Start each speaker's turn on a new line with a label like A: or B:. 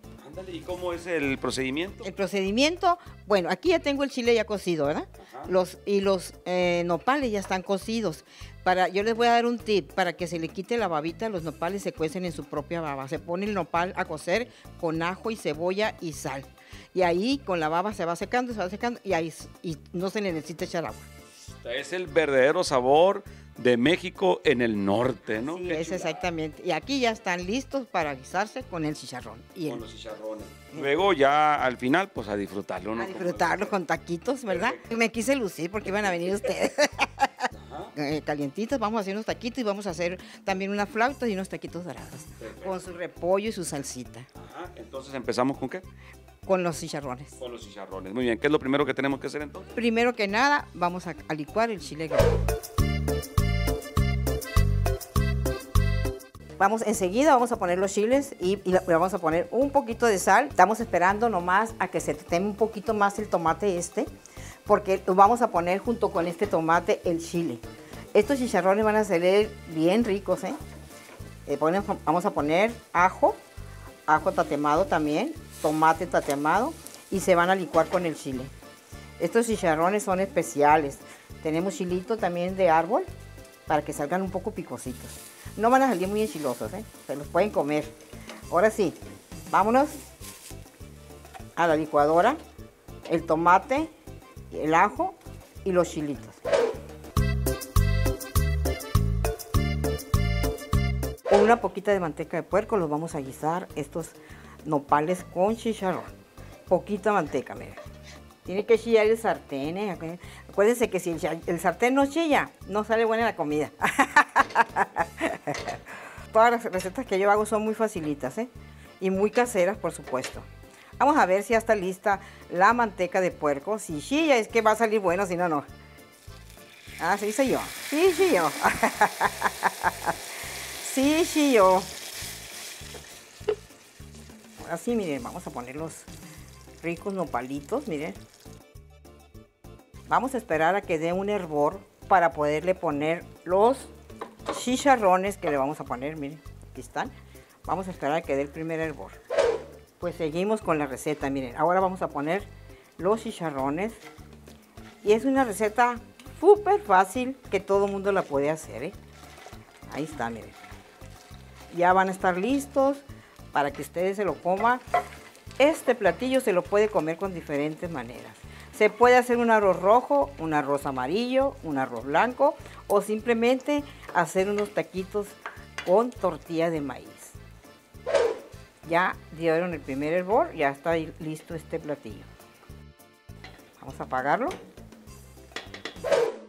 A: Ándale, ¿y cómo es el procedimiento?
B: El procedimiento, bueno, aquí ya tengo el chile ya cocido, ¿verdad?
A: Ajá.
B: Los, y los eh, nopales ya están cocidos. Para, yo les voy a dar un tip para que se le quite la babita, los nopales se cuecen en su propia baba. Se pone el nopal a cocer con ajo y cebolla y sal. Y ahí con la baba se va secando, se va secando y ahí y no se le necesita echar agua.
A: Es el verdadero sabor de México en el norte, ¿no?
B: Sí, es exactamente. Y aquí ya están listos para guisarse con el chicharrón. Y
A: Con
B: el-
A: los chicharrones. Luego ya al final, pues a disfrutarlo, ¿no?
B: a disfrutarlo con taquitos, ¿verdad? Me quise lucir porque iban a venir ustedes.
A: Ajá.
B: eh, calientitos, vamos a hacer unos taquitos y vamos a hacer también unas flautas y unos taquitos dorados.
A: Perfecto.
B: Con su repollo y su salsita.
A: Ajá. Entonces empezamos con qué?
B: Con los chicharrones.
A: Con los chicharrones. Muy bien. ¿Qué es lo primero que tenemos que hacer entonces?
B: Primero que nada, vamos a, a licuar el chile grande. Vamos, enseguida vamos a poner los chiles y, vamos a poner un poquito de sal. Estamos esperando nomás a que se teme un poquito más el tomate este, porque vamos a poner junto con este tomate el chile. Estos chicharrones van a salir bien ricos, ¿eh? Eh, vamos a poner ajo, ajo tatemado también, tomate tatemado y se van a licuar con el chile. Estos chicharrones son especiales. Tenemos chilito también de árbol para que salgan un poco picositos. No van a salir muy enchilosos, ¿eh? se los pueden comer. Ahora sí, vámonos a la licuadora, el tomate, el ajo y los chilitos. Con una poquita de manteca de puerco los vamos a guisar estos nopales con chicharrón. Poquita manteca, miren. Tiene que chillar el sartén. ¿eh? Acu- Acuérdense que si el, sartén no chilla, no sale buena la comida. Todas las recetas que yo hago son muy facilitas ¿eh? y muy caseras, por supuesto. Vamos a ver si ya está lista la manteca de puerco. Si chilla es que va a salir bueno, si no, no. Ah, sí soy yo. Sí, sí yo. sí, sí yo. Ahora sí, miren, vamos a poner los ricos nopalitos, miren. Vamos a esperar a que dé un hervor para poderle poner los chicharrones que le vamos a poner, miren, aquí están. Vamos a esperar a que dé el primer hervor. Pues seguimos con la receta, miren. Ahora vamos a poner los chicharrones. Y es una receta súper fácil que todo mundo la puede hacer, ¿eh? Ahí está, miren. Ya van a estar listos para que ustedes se lo coman. Este platillo se lo puede comer con diferentes maneras. Se puede hacer un arroz rojo, un arroz amarillo, un arroz blanco o simplemente hacer unos taquitos con tortilla de maíz. Ya dieron el primer hervor, ya está listo este platillo. Vamos a apagarlo.